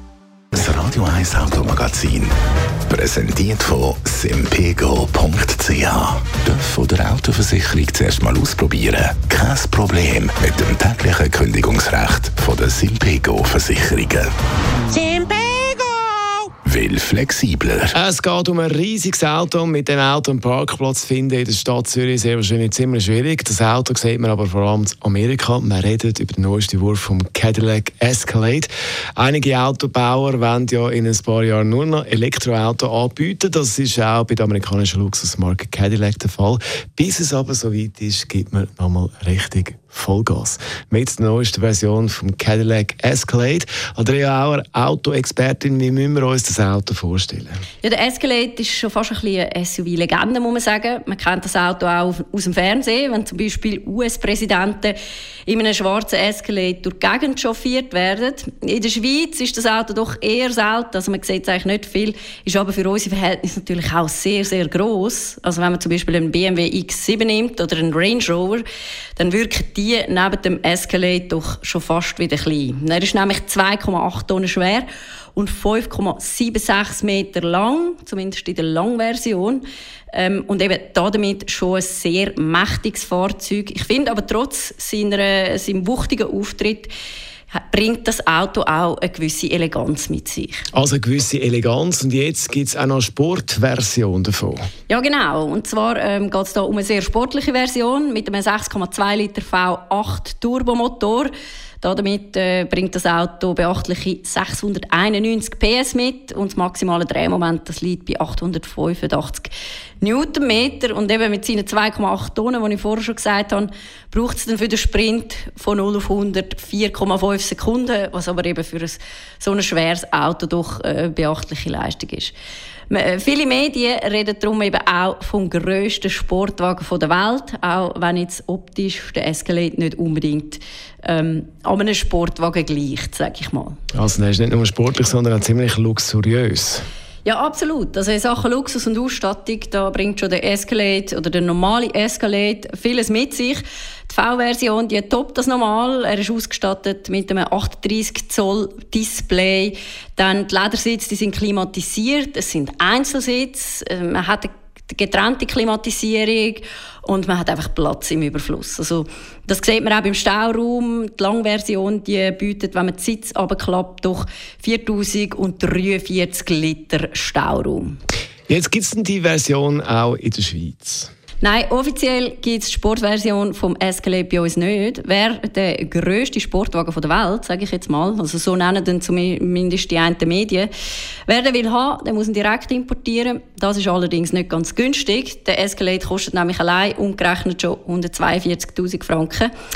Das Radio 1 Automagazin. Präsentiert von simpego.ch. Dörf von der Autoversicherung zuerst mal ausprobieren. Kein Problem mit dem täglichen Kündigungsrecht von der Simpego Versicherungen. Will flexibler. Es geht um ein riesiges Auto. Mit dem Auto einen Parkplatz finden in der Stadt Zürich sehr wahrscheinlich ziemlich schwierig. Das Auto sieht man aber vor allem in Amerika. Man redet über den neuesten Wurf vom Cadillac Escalade. Einige Autobauer wollen ja in ein paar Jahren nur noch Elektroauto anbieten. Das ist auch bei der amerikanischen Luxusmarke Cadillac der Fall. Bis es aber so weit ist, gibt man nochmal richtig Vollgas. Mit der neuesten Version vom Cadillac Escalade. Andrea Auer, Autoexpertin, wie müssen wir uns das Auto vorstellen? Ja, der Escalade ist schon fast ein bisschen eine SUV-Legende, muss man sagen. Man kennt das Auto auch aus dem Fernsehen, wenn zum Beispiel US-Präsidenten in einem schwarzen Escalade durch die Gegend chauffiert werden. In der Schweiz ist das Auto doch eher selten, also man sieht es eigentlich nicht viel, ist aber für unsere Verhältnisse natürlich auch sehr, sehr groß. Also wenn man zum Beispiel einen BMW X7 nimmt oder einen Range Rover, dann wirkt die neben dem Escalade doch schon fast wieder klein. Er ist nämlich 2,8 Tonnen schwer und 5,76 Meter lang, zumindest in der Langversion. Ähm, und eben damit schon ein sehr mächtiges Fahrzeug. Ich finde aber trotz seiner, seinem wuchtigen Auftritt bringt das Auto auch eine gewisse Eleganz mit sich. Also eine gewisse Eleganz und jetzt gibt es auch noch eine Sportversion davon. Ja genau, und zwar ähm, geht es da um eine sehr sportliche Version mit einem 6,2 Liter V8 Turbomotor. Damit äh, bringt das Auto beachtliche 691 PS mit und das maximale Drehmoment das liegt bei 885 Newtonmeter und eben mit seinen 2,8 Tonnen, die ich vorher schon gesagt habe, braucht es dann für den Sprint von 0 auf 100 4,5 Sekunden, was aber eben für ein, so ein schweres Auto doch äh, beachtliche Leistung ist. Äh, viele Medien reden darum eben auch vom grössten Sportwagen der Welt, auch wenn jetzt optisch der Escalade nicht unbedingt ähm, an einem Sportwagen gleicht, sage ich mal. Also er ist nicht nur sportlich, sondern auch ziemlich luxuriös. Ja, absolut. Also in Sachen Luxus und Ausstattung, da bringt schon der Escalade oder der normale Escalade vieles mit sich. Die V-Version, die toppt das normal. Er ist ausgestattet mit einem 38 Zoll Display. Dann die Ledersitze, die sind klimatisiert. Es sind Einzelsitze. Man hat eine getrennte Klimatisierung und man hat einfach Platz im Überfluss. Also, das sieht man auch beim Stauraum. Die Langversion die bietet, wenn man den Sitz abklappt, doch 4043 Liter Stauraum. Jetzt gibt es die Version auch in der Schweiz. Nein, offiziell gibt es Sportversion vom Escalade bei uns nicht. Wer der grösste Sportwagen der Welt, sage ich jetzt mal, also so nennen dann zumindest die einen Medien, wer den will haben, der muss ihn direkt importieren. Das ist allerdings nicht ganz günstig. Der Escalade kostet nämlich allein umgerechnet schon 142'000 Franken.